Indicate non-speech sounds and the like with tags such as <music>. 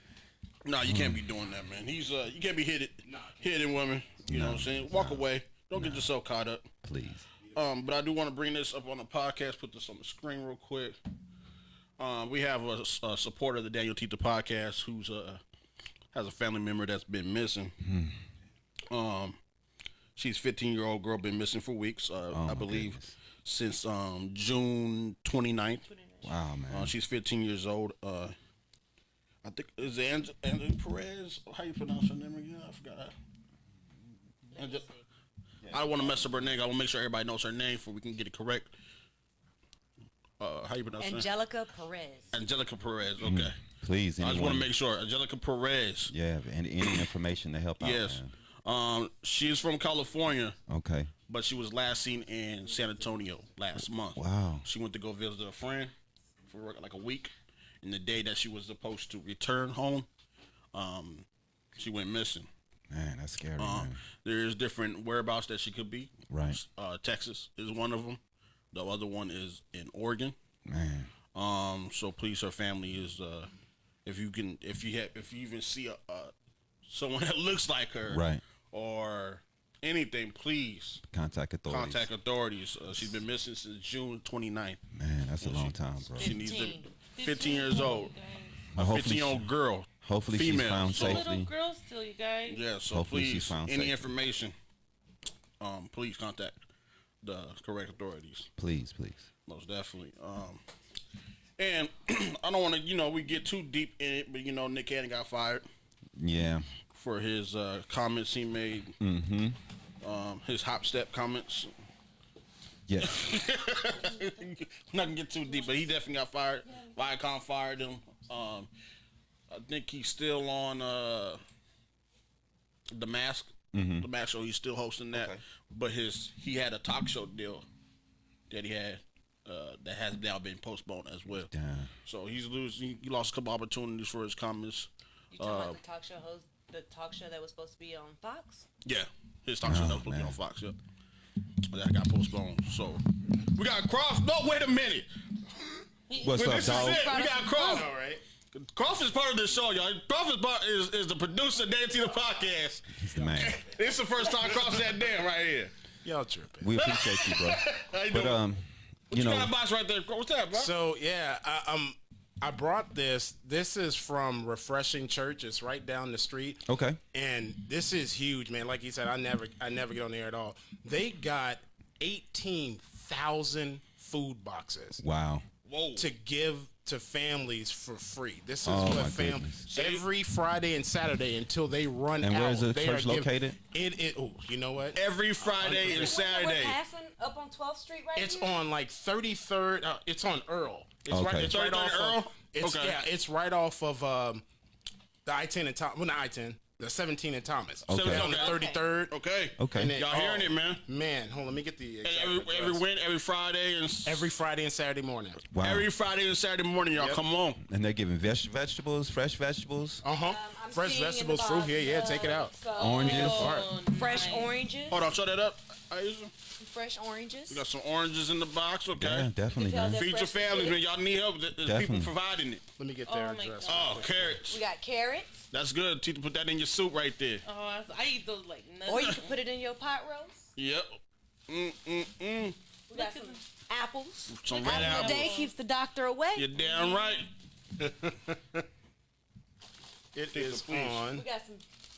no, you can't be doing that, man. He's uh, you can't be hit it, hitting women. You know what I'm saying? Walk away. Don't get yourself caught up. Please. Um, but I do want to bring this up on the podcast. Put this on the screen real quick. Um, we have a, a supporter of the Daniel Tita podcast who's uh has a family member that's been missing. Um, she's 15 year old girl been missing for weeks. Uh, I believe goodness. since um June 29th. Wow, man. Uh, she's 15 years old. Uh, I think is it Ange- Angela Perez. How you pronounce her name again? I forgot. Ange- I don't want to mess up her name. I want to make sure everybody knows her name so we can get it correct. Uh, how you pronounce her name? Angelica Perez. Angelica Perez. Okay. Please. I just want anyone- to make sure Angelica Perez. Yeah, any, any information to help out. Yes. man. Um, she's from California, Okay. but she was last seen in San Antonio last month. Wow. She went to go visit a friend for like a week, and the day that she was supposed to return home, um, she went missing. Man, that's scary. Um, man. there's different whereabouts that she could be. Right. Uh, Texas is one of them. The other one is in Oregon. Man. Um, so please, her family is. Uh, if you can, if you have, if you even see a, uh, someone <laughs> that looks like her, Right. or anything, please Contact authorities. contact authorities. Uh, she's been missing since June 29th. Man, that's a long time, bro. She needs to. 15 years old. Well, hopefully, 15 year she, old girl. hopefully she's female. found So- A little safely. girl still, you guys. Yeah, so Hopefully she please, found any safe. information, um, please contact the correct authorities. Please, please. Most definitely. Um, and <clears throat> I don't want to, you know, we get too deep in it, but you know, Nick Cannon got fired Yeah. for his uh, comments he made, Mm-hmm. um, his hop step comments. Yes. <laughs> not gonna get too deep, but he definitely got fired. Viacom fired him. Um, I think he's still on uh, the mask. Mm-hmm. The mask show. He's still hosting that, but his he had a talk show deal that he had uh, that has now been postponed as well. Damn. So he's losing. He lost a couple opportunities for his comments. You talking Uh, about the talk show host? The talk show that was supposed to be on Fox? Yeah, his talk show Oh, that was supposed to be on Fox. Yep. But that got postponed. So we got Cross. No, wait a minute. What's Well, up, this is dog? it. We got Cross. All right. Croft is part of this show, y'all. Croft is, part, is, is the producer of Dante the podcast. He's the man. This is the first time Croft that damn right here. Y'all tripping. We appreciate you, bro. How you But doing? um, you you know, got a box right there. Croft. What's that, bro? So yeah, I, um, I brought this. This is from Refreshing Church. It's right down the street. okay. And this is huge, man. Like you said, I never, I never get on there at all. They got eighteen thousand food boxes Wow. Whoa. to give to families for free. This is Oh, what my families goodness. every Friday and Saturday until they run And out. where is the they church are giving- located? it is. Oh, you know what? Every Friday and The one that Saturday. We're passing up on 12th Street right It's here? on like 33rd. Uh, it's on Earl. It's Okay. right. It's right 33rd off Of, Earl? it's Okay. yeah. It's right off of um, the I-10 and Thomas. Well, not I-10. The 17 and Thomas. So Okay. it's on the 33rd. Okay. Okay. And then- oh, Y'all hearing it, man? Man, hold on. Let me get the exact Every, address. every win, every Friday and s- Every Friday and Saturday morning. Wow. every Friday and Saturday morning, y'all. Come on. and they're giving veg- vegetables, fresh vegetables. Oh, Uh huh. Um, I'm Fresh seeing in the vegetables, fruit box, here. Yeah, uh, take it out. some Oranges. Fresh oranges. Hold on, show that up. Aisha. Fresh oranges. We got some oranges in the box. Yeah, Okay. definitely, man. Because they're- Feed your families, man. Y'all need help. There- There's people Definitely. providing it. Let me get Oh their my address. God. Oh, carrots. We got carrots. That's good. Tita, put that in your soup right there. Oh, I, was- I eat those like nuts. Or you can put it in your pot roast. Yep. Mm mm mm. We got Look some at apples. Some red Apple a apples. day keeps the doctor away. You're damn right. It is please. on We got some